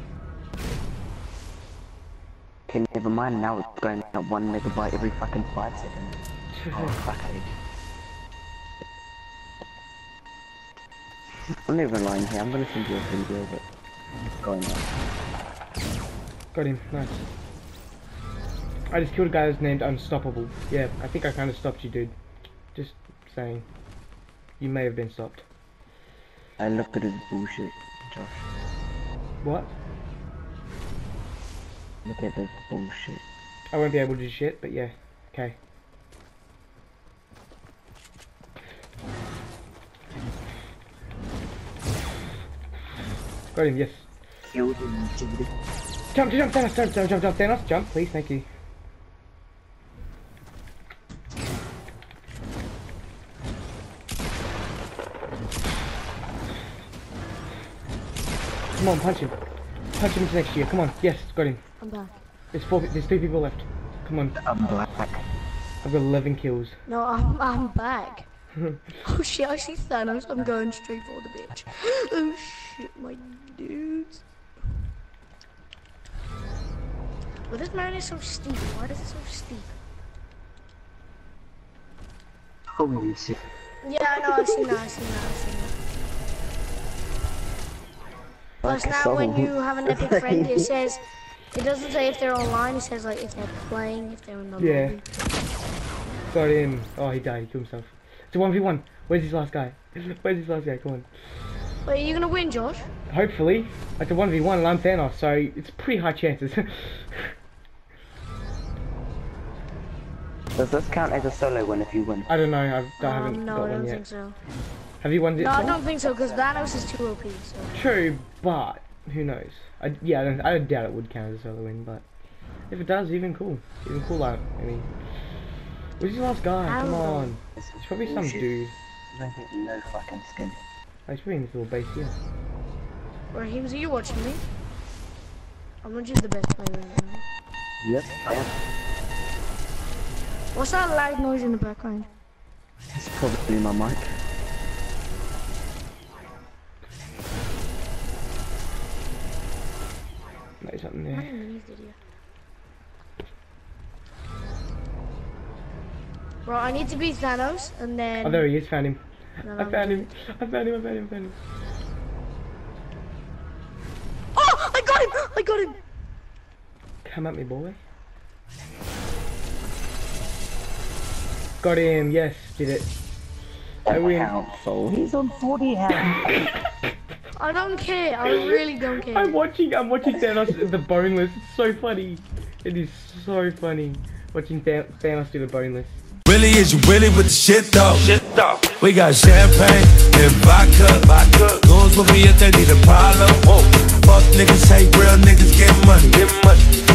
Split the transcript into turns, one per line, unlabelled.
Okay, never mind, now it's going up one megabyte every fucking five seconds. Oh, fuck it. I'm not even lying here, I'm gonna send you a video of it. Going on.
Got him. Nice. I just killed a guy that's named Unstoppable. Yeah, I think I kind of stopped you, dude. Just saying. You may have been stopped.
I look at his bullshit, Josh.
What?
Look at this bullshit.
I won't be able to do shit, but yeah. Okay. Got him, yes.
Killed him.
Jump, jump, Thanos, jump, jump, jump, jump, Thanos, jump, please, thank you. Come on, punch him. Punch him into next year, come on, yes, got him.
I'm back.
There's four, there's two people left. Come on,
I'm black.
I've got 11 kills.
No, I'm I'm back. oh shit, I see Thanos. I'm going straight for the bitch. Oh shit, my dudes. Well, this mountain is so steep. Why is it so steep?
Holy shit.
Yeah, I know. I see seen that. I see seen that. I've seen that. Plus,
Like,
now
so-
when you have an epic friend, it says it doesn't say if they're online. It says like if they're playing, if they're in the
Yeah.
lobby.
Got him. Oh, he died, he killed himself. It's a 1v1. Where's his last guy? Where's his last guy? Come on.
Wait, are you gonna win, Josh?
Hopefully. It's a 1v1 and I'm Thanos, so it's pretty high chances.
Does this count as a solo win if you win?
I don't know, I've, I haven't
Um, no,
got
I don't
one
think
yet.
so.
Have you won it?
No, I don't think so because Thanos is too OP. So.
True, but who knows? I, yeah, I, don't, I doubt it would count as a solo win, but if it does, even cool. Even cooler. I mean, where's your last guy? Come
know.
on. It's probably some
bullshit.
dude.
I don't think no fucking skin.
Oh, he's probably in this little base here.
Raheem, are you watching me? I'm not just the best player in the world.
Yep, I am.
What's that loud noise in the background?
It's probably my mic.
No, something
I'm
there.
not in the video. Bro, I need to beat Thanos and then.
Oh, there he is. Found him.
No,
I found him. I found him. I found him. I found him.
Oh, I got him! I got him!
Come at me, boy. Got him. Yes, did it. I win.
Council. He's on 40 health.
I don't care. I really don't care.
I'm watching. I'm watching Thanos the boneless. It's so funny. It is so funny watching Tha- Thanos do the boneless.
Really is you really with the shit though? Shit though. We got champagne and vodka. Vodka. Goons with me if they need a problem. Whoa. Fuck niggas, hate real niggas, get money. Get money.